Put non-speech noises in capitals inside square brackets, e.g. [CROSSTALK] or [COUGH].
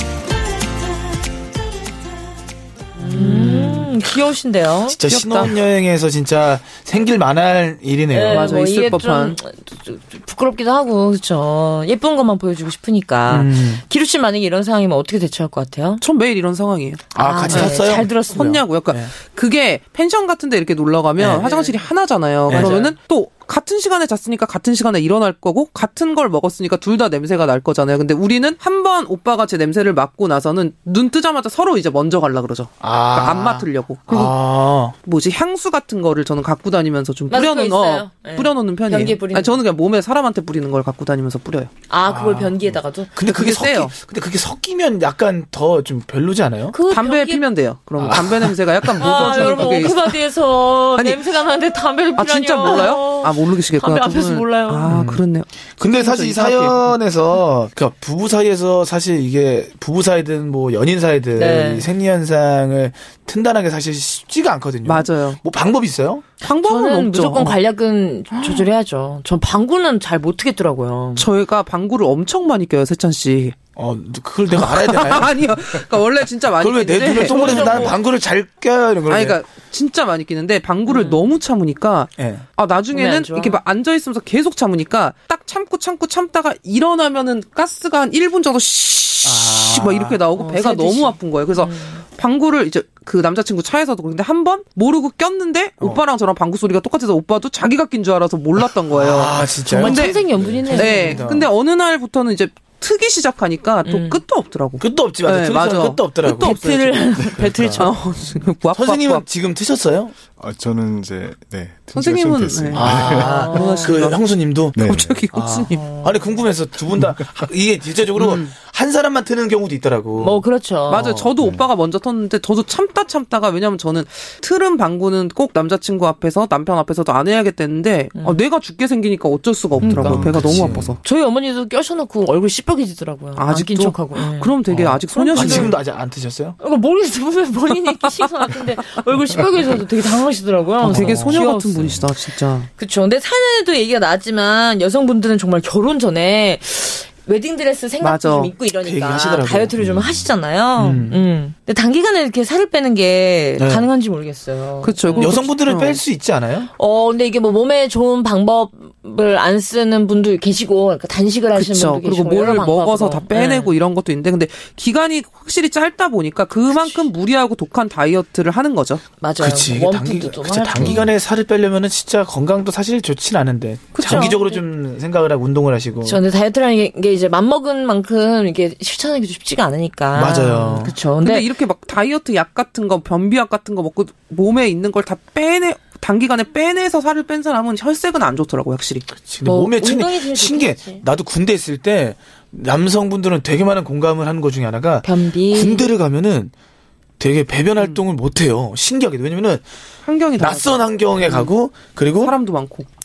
음, 귀여우신데요 진짜 귀엽다. 신혼여행에서 진짜 생길 만할 일이네요. 네, 맞아, 뭐 있을 이게 좀 법한. 부끄럽기도 하고 그렇죠. 예쁜 것만 보여주고 싶으니까. 음. 기루 씨 만약에 이런 상황이면 어떻게 대처할 것 같아요? 전 매일 이런 상황이에요. 아, 같이 네, 탔어요? 잘 들었습니다. 혼냐고. 약간 네. 그게 펜션 같은데 이렇게 놀러 가면 화장실이 하나잖아요. 네. 그러면은 또 같은 시간에 잤으니까 같은 시간에 일어날 거고 같은 걸 먹었으니까 둘 다 냄새가 날 거잖아요. 근데 우리는 한 번 오빠가 제 냄새를 맡고 나서는 눈 뜨자마자 서로 이제 먼저 갈라 그러죠. 아. 그러니까 안 맡으려고. 그리고 아. 뭐지 향수 같은 거를 저는 갖고 다니면서 좀 맞아, 그거 뿌려놓는 있어요. 어, 네. 뿌려놓는 편이에요. 변기에 뿌리는 아니, 저는 그냥 몸에 사람한테 뿌리는 걸 갖고 다니면서 뿌려요. 아 그걸 변기에다가도. 근데 그게, 그게 섞이, 세요. 근데 그게 섞이면 약간 더 좀 별로지 않아요? 그 담배 피면 돼요. 그럼 담배 냄새가 약간 아 무거워서 여러분 그게 있어요. 오크바디에서 아니, 냄새가 나는데 담배를 피라니요. 아 진짜 몰라요? 아 모르시겠구나. 담배 앞에서 두 분은. 몰라요. 음. 아 그렇네요. 근데 사실 이 이상하게. 사연에서 그러니까 부부 사이에서 사실 이게 부부 사이든 뭐 연인 사이든 네. 이 생리 현상을 튼단하게 사실 쉽지가 않거든요. 맞아요. 뭐 방법 있어요? 방법은 저는 없죠. 무조건 어. 관략은 조절해야죠. 전 방구는 잘 못 트겠더라고요. 저희가 방구를 엄청 많이 껴요, 세찬 씨. 어 그걸 내가 알아야 되나요? [LAUGHS] 아니요. 그러니까 원래 진짜 많이 그걸 왜 내 끼는데. 눈에 동그래서 난 방구를 잘 껴요 이런 걸. 아니, 그러니까 진짜 많이 끼는데 방구를 음. 너무 참으니까 예. 아 몸에 안 나중에는 좋아. 이렇게 막 앉아 있으면서 계속 참으니까 딱 참고 참고 참다가 일어나면은 가스가 한 1분 정도 씩 아. 막 이렇게 나오고 어, 배가 새듯이. 너무 아픈 거예요. 그래서 방구를 이제 그 남자친구 차에서도 그런데 한 번 모르고 꼈는데 어. 오빠랑 저랑 방구 소리가 똑같아서 오빠도 자기가 낀 줄 알아서 몰랐던 거예요. 아 진짜요? 정말 근데- 천생 연분이네요. 네. 죄송합니다. 근데 어느 날부터는 이제 트기 시작하니까 또 끝도 없더라고. 끝도 없지 맞아. 네, 네, 맞아. 끝도 없더라고. 끝도 없어요, 네. 어, 배틀을- 배틀 쳐. 선생님은 지금 트셨어요? 아, 저는 이제 네. 선생님은, 됐습니다. 네. 아, 그 형수님도. 네. 갑자기 교수님. 아니 궁금해서 두 분 다 이게 대체적으로 한 사람만 트는 경우도 있더라고. 뭐 그렇죠. 맞아요. 저도 오빠가 먼저 텄는데 저도 참다 참다가 왜냐면 저는 틀은 방구는 꼭 남자친구 앞에서 남편 앞에서도 안 해야겠다는데 음. 아, 내가 죽게 생기니까 어쩔 수가 없더라고요. 그러니까. 배가 그치. 너무 아파서. 저희 어머니도 껴셔놓고 얼굴 시뻘개지더라고요. 안낀 아직도 척하고. 예. 그럼 되게 아직 아, 소녀시대. 지금도 아직 안 트셨어요? 이거 모르겠어. 보면 본인이 끼신 것 같은데 얼굴 시뻘개져서 되게 당황하시더라고요. 아, 음, 되게 그래서 소녀 같은 귀여웠어요. 분이시다 진짜. 그쵸. 근데 사연에도 얘기가 나지만 여성분들은 정말 결혼 전에 웨딩드레스 생각도 맞아. 좀 입고 그 얘기 이러니까 하시더라고요. 다이어트를 좀 하시잖아요. 음. 음. 근데 단기간에 이렇게 살을 빼는 게 네. 가능한지 모르겠어요. 그렇죠. 여성분들은 뺄 수 있지 않아요? 어, 근데 이게 뭐 몸에 좋은 방법을 안 쓰는 분도 계시고, 그러니까 단식을 하시는 그렇죠. 분도 그리고 계시고. 뭘 여러 먹어서 다 방법으로. 예. 음. 빼내고 이런 것도 있는데 근데 기간이 확실히 짧다 보니까 그만큼 무리하고 독한 다이어트를 하는 거죠. 네. 맞아요. 그치. 이게 단기, 원푸드도 좀 그치 하고. 단기간에 살을 빼려면은 진짜 건강도 사실 좋진 않은데 그쵸. 장기적으로 좀 생각을 하고 운동을 하시고 그쵸. 근데 다이어트라는 게- 게 이제 맘먹은 만큼 이게 실천하기 쉽지가 않으니까. 맞아요. 그쵸. 근데, 근데, 이렇게 막 다이어트 약 같은 거, 변비약 같은 거 먹고 몸에 있는 걸 다 빼내 단기간에 빼내서 살을 뺀 사람은 혈색은 안 좋더라고요, 확실히. 근데 뭐 몸에 운동이 층이 제일 신기해. 좋겠지. 나도 군대 있을 때 남성분들은 되게 많은 공감을 하는 것 중에 하나가 변비. 군대를 가면은 되게 배변 음. 활동을 못 해요. 신기하게도 왜냐면은 환경이 다 낯선 환경에 가고 그리고 음. 사람도 많고.